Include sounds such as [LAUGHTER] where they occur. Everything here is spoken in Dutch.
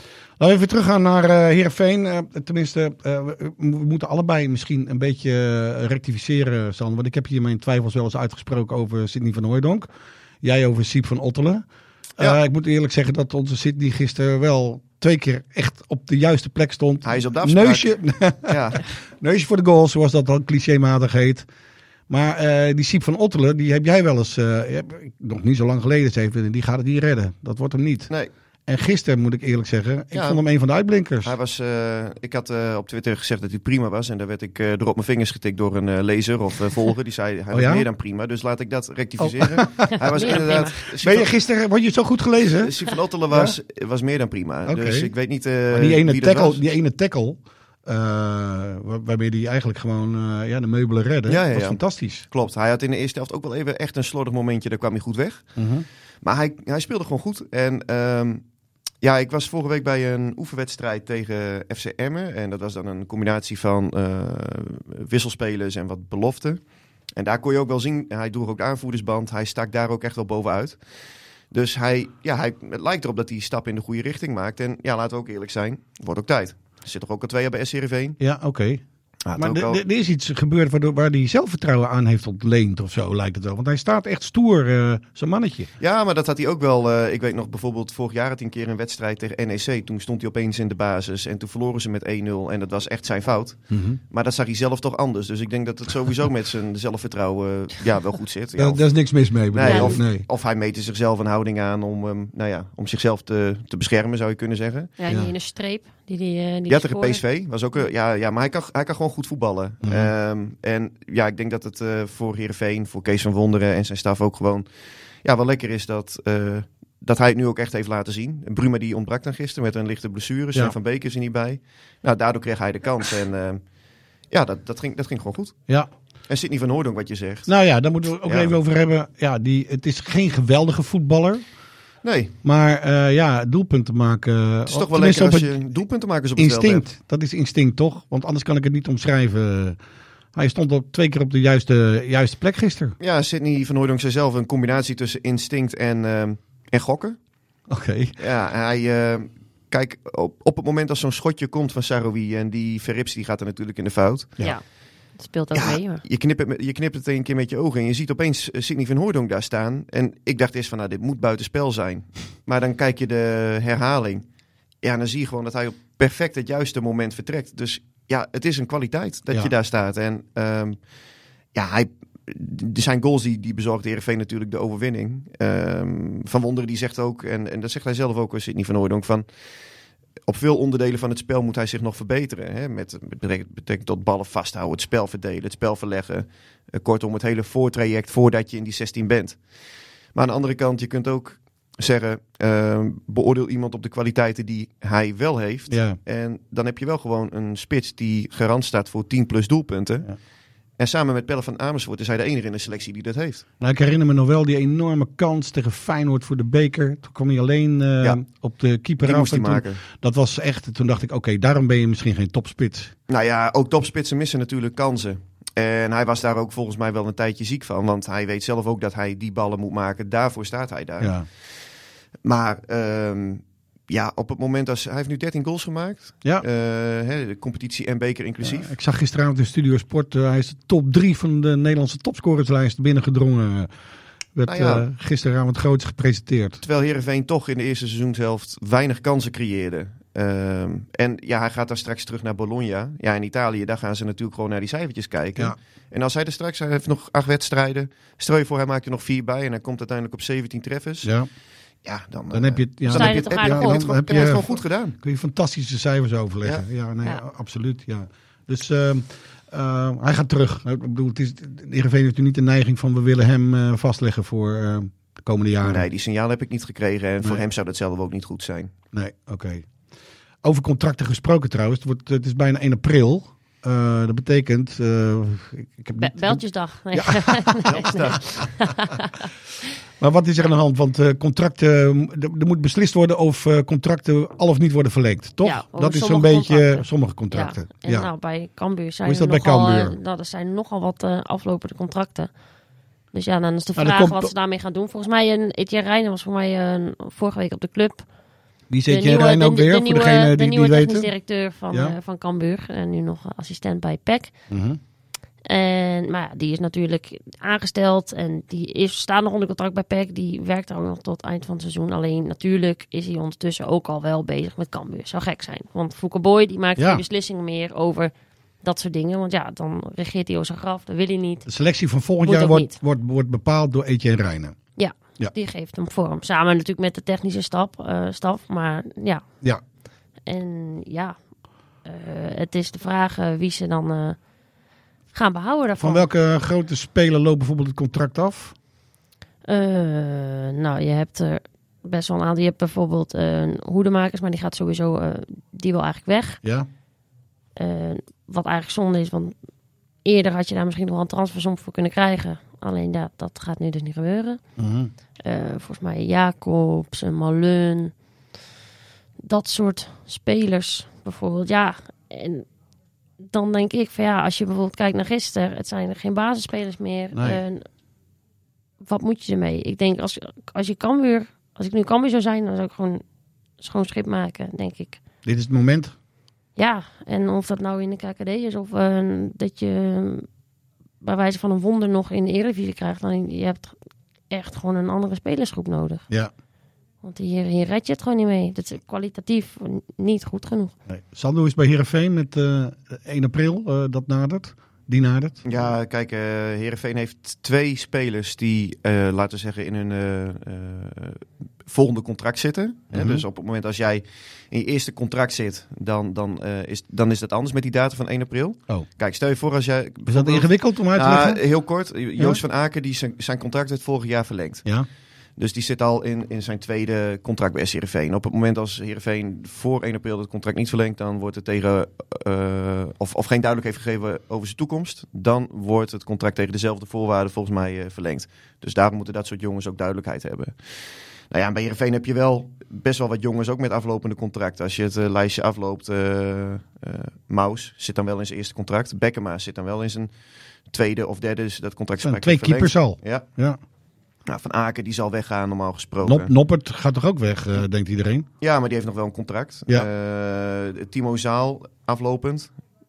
Laten we even teruggaan naar eh Heerenveen. Eh, tenminste, eh, we, we moeten allebei misschien een beetje eh, rectificeren, Sander. Want ik heb hier mijn twijfels wel eens uitgesproken over Sidney van Hooijdonk. Jij over Siep van Ottelen. Eh, Ja. ik moet eerlijk zeggen dat onze Sidney gisteren wel twee keer echt op de juiste plek stond. Hij is op de afspraak. Neusje, [LAUGHS] Ja. [LAUGHS] Neusje voor de goal, zoals dat dan clichématig heet. Maar eh, die Siep van Ottelen, die heb jij wel eens, eh, heb- nog niet zo lang geleden, zeven, die gaat het niet redden. Dat wordt hem niet. Nee. En gisteren moet ik eerlijk zeggen, ik Ja. vond hem een van de uitblinkers. Hij was, eh, ik had eh, op Twitter gezegd dat hij prima was. En daar werd ik eh, door op mijn vingers getikt door een eh, lezer of eh, volger. Die zei, hij was Oh ja? Oh. meer dan prima. Dus laat ik dat rectificeren. [LAUGHS] Hij was Meer dan inderdaad... Ben je gisteren, word je zo goed gelezen? Sif van Ottelen was, was meer dan prima. Oké. Dus ik weet niet eh, Maar die ene wie dat tackle, was. die ene tackle eh, waar- waarmee die eigenlijk gewoon eh, ja, de meubelen redden, Ja, ja, was ja. fantastisch. Klopt, hij had in de eerste helft ook wel even echt een slordig momentje. Daar kwam hij goed weg. Maar hij, hij speelde gewoon goed. En ehm, ja, ik was vorige week bij een oefenwedstrijd tegen FC Emmen. En dat was dan een combinatie van eh, wisselspelers en wat beloften. En daar kon je ook wel zien, hij droeg ook de aanvoerdersband. Hij stak daar ook echt wel bovenuit. Dus hij, ja, hij, het lijkt erop dat hij stappen in de goede richting maakt. En ja, laten we ook eerlijk zijn, wordt ook tijd. Er zit toch ook al twee jaar bij SCRV? Ja, oké. Ja, Maar er- er er is iets gebeurd waardoor, waar hij zelfvertrouwen aan heeft ontleend of zo, lijkt het wel. Want hij staat echt stoer, eh, zo'n mannetje. Ja, maar dat had hij ook wel. eh, ik weet nog bijvoorbeeld, vorig jaar had hij een keer een wedstrijd tegen NEC. Toen stond hij opeens in de basis en toen verloren ze met 1-0. En dat was echt zijn fout. Maar dat zag hij zelf toch anders. Dus ik denk dat het sowieso met zijn zelfvertrouwen eh, ja, wel goed zit. Ja, Daar, of, daar is niks mis mee, bedoel nee, je? of, nee. of hij meet er zichzelf een houding aan om, ehm, nou ja, om zichzelf te, te beschermen, zou je kunnen zeggen. Ja, Ja. die in een streep. Die, die, eh, die, Die had tegen scoorde. PSV. Was ook, eh, ja, ja, maar hij kan, hij kan gewoon goed voetballen. Mhm. Ehm, en ja, ik denk dat het eh, voor Heerenveen, voor Kees van Wonderen en zijn staf ook gewoon ja, wel lekker is dat, eh, dat hij het nu ook echt heeft laten zien. En Bruma die ontbrak dan gisteren met een lichte blessure. Sven Ja. van Beek is er niet bij. Nou, daardoor kreeg hij de kans. En ehm, ja, dat, dat, ging, dat ging gewoon goed. Ja. En Sidney van Hoordonk, wat je zegt. Nou ja, daar moeten we het ook Ja. even over hebben. Ja, die, het is geen geweldige voetballer. Nee, Maar eh, ja, doelpunten maken. het is toch wel lekker als je doelpunten maken op het veld hebt. Instinct, dat is instinct toch? Want anders kan ik het niet omschrijven. Hij stond ook twee keer op de juiste, juiste plek gisteren. Ja, Sidney van Hoordonk zei zelf een combinatie tussen instinct en, ehm, en gokken. Oké. Ja, hij. eh, kijk, op, op het moment dat zo'n schotje komt van Saroui en die Verrips die gaat er natuurlijk in de fout. Ja. Dat speelt ook mee. Maar. Je knipt, het, met- je knipt het een keer met je ogen en je ziet opeens eh, Sidney van Hooydonk daar staan. En ik dacht eerst van, nou, dit moet buitenspel zijn. [LAUGHS] Maar dan kijk je de herhaling. Ja, dan zie je gewoon dat hij op perfect het juiste moment vertrekt. Dus ja, het is een kwaliteit dat Ja. je daar staat. En ehm, ja, hij, er zijn goals die, die bezorgde Heerenveen natuurlijk de overwinning. Ehm, van Wonderen die zegt ook, en, en dat zegt hij zelf ook, eh, Sidney van Hooydonk, van... Op veel onderdelen van het spel moet hij zich nog verbeteren. Hè? Met met betrekking- betrekking tot ballen vasthouden, het spel verdelen, het spel verleggen. Eh, kortom, het hele voortraject voordat je in die 16 bent. Maar aan de andere kant, je kunt ook zeggen, ehm, beoordeel iemand op de kwaliteiten die hij wel heeft. Ja. En dan heb je wel gewoon een spits die garant staat voor 10 plus doelpunten. Ja. En samen met Pelle van Amersfoort is hij de enige in de selectie die dat heeft. Nou, ik herinner me nog wel die enorme kans tegen Feyenoord voor de beker. Toen kwam hij alleen eh, Ja. op de keeper Die af. moest hij en toen- maken. Dat was echt, toen dacht ik, oké, daarom ben je misschien geen topspits. Nou ja, ook topspitsen missen natuurlijk kansen. En hij was daar ook volgens mij wel een tijdje ziek van. Want hij weet zelf ook dat hij die ballen moet maken. Daarvoor staat hij daar. Ja. Maar ehm, ja, op het moment dat... ze- Hij heeft nu 13 goals gemaakt. Ja. Eh, hè, de competitie en beker inclusief. Ik zag gisteravond in Studio Sport, eh, hij is de top drie van de Nederlandse topscorerslijst binnengedrongen. Werd Nou ja. eh, gisteravond groots gepresenteerd. Terwijl Heerenveen toch in de eerste seizoenshelft weinig kansen creëerde. Ehm, en ja, hij gaat daar straks terug naar Bologna. Ja, in Italië, daar gaan ze natuurlijk gewoon naar die cijfertjes kijken. Ja. En als hij er straks, hij heeft nog acht wedstrijden. Stel je voor, hij maakt er nog vier bij en hij komt uiteindelijk op 17 treffers. Ja, Ja. dan, eh, Dan heb je, ja, dan Sta heb je je er het, toch heb aardig je- heb je op? het gewoon- Heb heb je het je- gewoon goed gedaan. kun je fantastische cijfers overleggen. Ja, nee, Ja. absoluut. Ja. Dus ehm, ehm, hij gaat terug. Ik bedoel, het is, Heerenveen heeft nu niet de neiging van we willen hem eh, vastleggen voor eh, de komende jaren. Nee, die signaal heb ik niet gekregen. En voor Nee. hem zou dat zelf ook niet goed zijn. Nee, oké. Over contracten gesproken trouwens. Het, wordt, het is bijna 1 april. Eh, dat betekent... eh, ik, ik heb Be- niet- [LAUGHS] Beltjesdag. Nee. Maar wat is er aan de hand? Want eh, contracten, er, er moet beslist worden of eh, contracten al of niet worden verlengd, toch? Ja, over dat is zo'n sommige beetje contracten. sommige Ja. contracten. Ja, En nou, bij Cambuur zijn Hoe is dat er bij nogal, eh, Cambuur? nou, er zijn nogal wat eh, aflopende contracten. Dus ja, dan is de Maar er Nou, vraag komt wat toch- ze daarmee gaan doen. Volgens mij, een Etienne Reijnen was voor mij eh, vorige week op de club. Wie De zit je nieuwe- Rijn ook de- weer? de voor nieuwe- degene die de het nieuwe niet technisch weten. directeur van, Ja. eh, van Cambuur. En nu nog assistent bij PEC. Mhm. En, maar ja, die is natuurlijk aangesteld en die is, staat nog onder contract bij PEC. Die werkt dan nog tot eind van het seizoen. Alleen natuurlijk is hij ondertussen ook al wel bezig met Cambuur. Zou gek zijn. Want Fouke Boy die maakt Ja. geen beslissingen meer over dat soort dingen. Want ja, dan regeert hij over zijn graf. Dat wil hij niet. De selectie van volgend Moet jaar ook wordt, niet. wordt, wordt bepaald door Etienne Reijnen. Ja, Ja. Die geeft hem vorm. Samen natuurlijk met de technische stap, eh, staf. Maar ja. Ja. En ja, eh, het is de vraag eh, wie ze dan eh, gaan behouden daarvan. Van welke grote speler loopt bijvoorbeeld het contract af? Eh, nou, je hebt er best wel een aantal. Je hebt bijvoorbeeld eh, een hoedemakers, maar die gaat sowieso, eh, die wil eigenlijk weg. Ja. Eh, wat eigenlijk zonde is, want eerder had je daar misschien nog wel een transfersom voor kunnen krijgen. Alleen dat, dat gaat nu dus niet gebeuren. Mhm. Eh, volgens mij Jacobs en Malun. Dat soort spelers bijvoorbeeld. Ja, en dan denk ik van ja, als je bijvoorbeeld kijkt naar gisteren. Het zijn er geen basisspelers meer. Nee. En wat moet je ermee? Ik denk als, als je kan weer... Als ik nu kan weer zou zijn, dan zou ik gewoon schoon schip maken, denk ik. Dit is het moment. Ja, en of dat nou in de KKD is of eh, dat je eh, bij wijze van een wonder nog in de Eredivisie krijgt, dan je hebt echt gewoon een andere spelersgroep nodig. Ja. Want hier, hier red je het gewoon niet mee. Dat is kwalitatief niet goed genoeg. Nee. Sando is bij Heerenveen met eh 1 april. eh, dat nadert. Die nadert. Ja, kijk, eh Heerenveen heeft twee spelers die, eh, laten we zeggen, in hun eh, eh, volgende contract zitten. Hè, Mhm. dus op het moment als jij in je eerste contract zit, dan, dan, eh, is, dan is dat anders met die datum van 1 april. Oh. Kijk, stel je voor als jij... Is dat ingewikkeld om uit te Nou, leggen? heel kort, Joost van Aken die zijn, zijn contract werd vorig jaar verlengd. ja. Dus die zit al in, in zijn tweede contract bij Heerenveen. Op het moment als Heerenveen voor 1 april dat contract niet verlengt, dan wordt het tegen eh, of, of geen duidelijk heeft gegeven over zijn toekomst, dan wordt het contract tegen dezelfde voorwaarden volgens mij eh, verlengd. Dus daarom moeten dat soort jongens ook duidelijkheid hebben. Nou ja, en bij Heerenveen heb je wel best wel wat jongens ook met aflopende contracten. Als je het eh, lijstje afloopt, eh eh, Maus zit dan wel in zijn eerste contract. Bekkema zit dan wel in zijn tweede of derde. Dus dat contract Het is zijn twee eigenlijk verlengd. keepers al. Ja, Ja. nou, Van Aken die zal weggaan normaal gesproken. Nop, Noppert gaat toch ook weg, eh, denkt iedereen? Ja, maar die heeft nog wel een contract. Ja. Eh, Timo Zaal aflopend.